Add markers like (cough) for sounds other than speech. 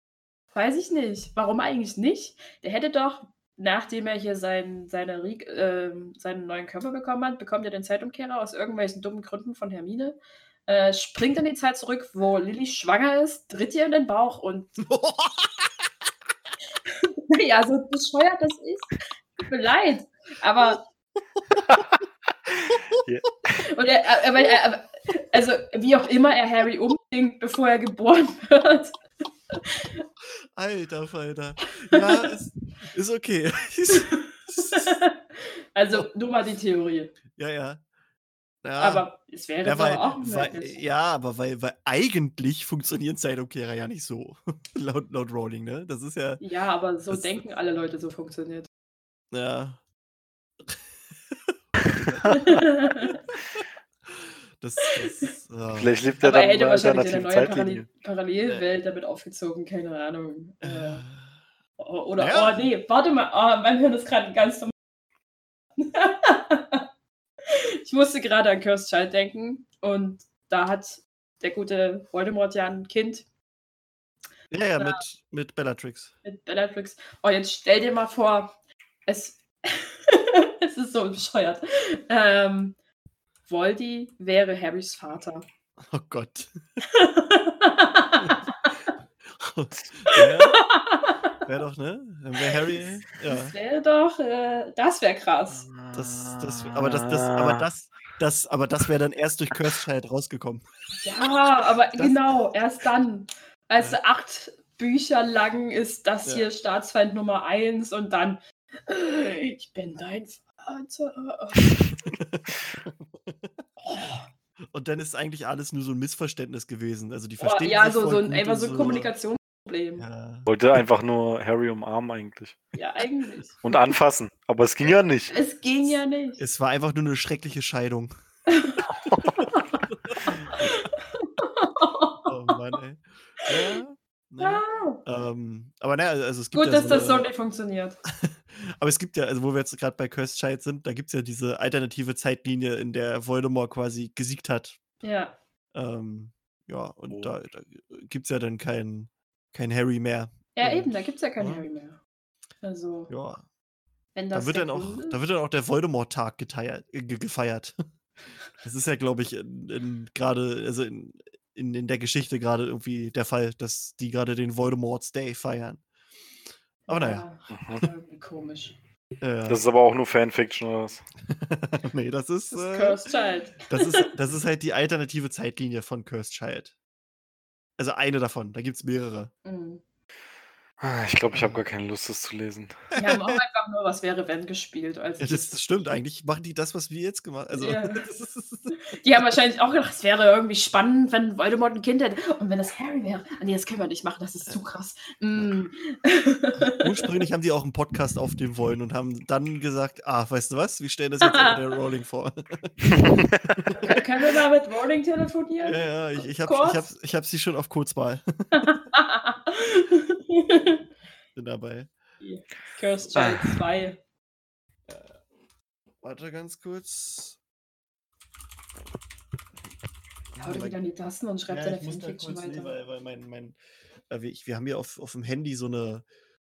weiß ich nicht, warum eigentlich nicht? Der hätte doch, nachdem er hier sein seine ähm, seinen neuen Körper bekommen hat, bekommt er den Zeitumkehrer aus irgendwelchen dummen Gründen von Hermine, äh, springt in die Zeit zurück, wo Lilly schwanger ist, tritt ihr in den Bauch und (laughs) (laughs) ja, so bescheuert das ist, tut mir leid, aber Ja. (laughs) und er aber er aber also, wie auch immer er Harry umbringt, bevor er geboren (laughs) wird. Alter Falter. Ja, ist ist okay. (laughs) Also, nur mal die Theorie. Ja, ja. Ja. Aber es wäre ja, weil, auch weil, möglich. ja, aber weil, weil eigentlich funktionieren Zeitumkehrer ja nicht so. laut, laut Rowling, ne? Das ist ja. Ja, aber so denken alle Leute, so funktioniert. Ja. (laughs) Das, das, ah. Vielleicht lebt er aber er dann hätte in einer wahrscheinlich eine alternativen neue Zeitlinie. Parallel Parallelwelt damit aufgezogen, keine Ahnung. Äh, oder, Naja. oh nee, warte mal, oh, mein Hirn ist gerade ganz dumm. (laughs) ich musste gerade an Cursed Child denken und da hat der gute Voldemort ja ein Kind Ja, ja, Ja. mit, mit Bellatrix. mit Bellatrix. Oh, jetzt stell dir mal vor, es, (laughs) (laughs) es ist so bescheuert. Ähm, Voldy wäre Harrys Vater. Oh Gott. (laughs) ja. Wäre doch, ne? Dann wäre Harry. Ja. Das wäre doch, äh, das wäre krass. Das, das, aber das, das, aber das, das, aber das wäre dann erst durch Cursed Child rausgekommen. Ja, aber Das- genau, erst dann. Also Ja. acht Bücher lang ist das Ja. hier Staatsfeind Nummer eins und dann äh, ich bin dein (laughs) Und dann ist eigentlich alles nur so ein Missverständnis gewesen. Also die oh, verstehen ja, sich so, so ein, einfach so ein Kommunikationsproblem. Ja. Ja. Wollte einfach nur Harry umarmen eigentlich. eigentlich. Und anfassen. Aber es ging ja nicht. Es ging ja nicht. Es war einfach nur eine schreckliche Scheidung. (laughs) (laughs) Oh Mann, ey. Ja, ne? Ah, ähm, aber naja, also es gibt Gut, ja dass so das so nicht funktioniert. (laughs) Aber es gibt ja, also wo wir jetzt gerade bei Cursed Child sind, da gibt es ja diese alternative Zeitlinie, in der Voldemort quasi gesiegt hat. Ja. Ähm, ja, und Oh. da, da gibt es ja dann kein, kein Harry mehr. Ja, Und, eben, da gibt es ja keinen ja. Harry mehr. Also, Ja, wenn das da wird, dann auch, da wird dann auch der Voldemort-Tag äh, ge gefeiert. (laughs) Das ist ja, glaube ich, in, in, gerade, also in, in, in der Geschichte gerade irgendwie der Fall, dass die gerade den Voldemort's Day feiern. Aber naja. Ja, Mhm. komisch. Äh, Das ist aber auch nur Fanfiction oder was? (laughs) nee, das ist, Das ist äh, Cursed Child. das, ist, (laughs) das ist halt die alternative Zeitlinie von Cursed Child. Also eine davon, da gibt es mehrere. Mhm. Ah, Ich glaube, ich habe gar keine Lust, das zu lesen. Wir haben auch einfach nur Was wäre wenn gespielt. Als Ja, das, das stimmt, eigentlich machen die das, was wir jetzt gemacht haben. Also, (laughs) ist, Die haben wahrscheinlich auch gedacht, es wäre irgendwie spannend, wenn Voldemort ein Kind hätte. Und wenn das Harry wäre. Ah, Nee, das können wir nicht machen, das ist zu krass. Mm. (laughs) Ursprünglich haben die auch einen Podcast aufnehmen wollen und haben dann gesagt, ah, weißt du was, wir stellen das jetzt unter der (laughs) Rowling vor. Können wir mal mit Rowling telefonieren? ja, ja, ich, ich, hab, Kurz? ich, hab, ich hab sie schon auf Kurzwahl. Bin dabei. Cursed Child Ah. 2. Warte ganz kurz. Ja, wieder in die Tasten und schreibt ja, seine ich muss da Fanfiction kurz, nee, weiter. weil, weil mein, mein, äh, wir- ich, wir haben hier auf, auf dem Handy so eine,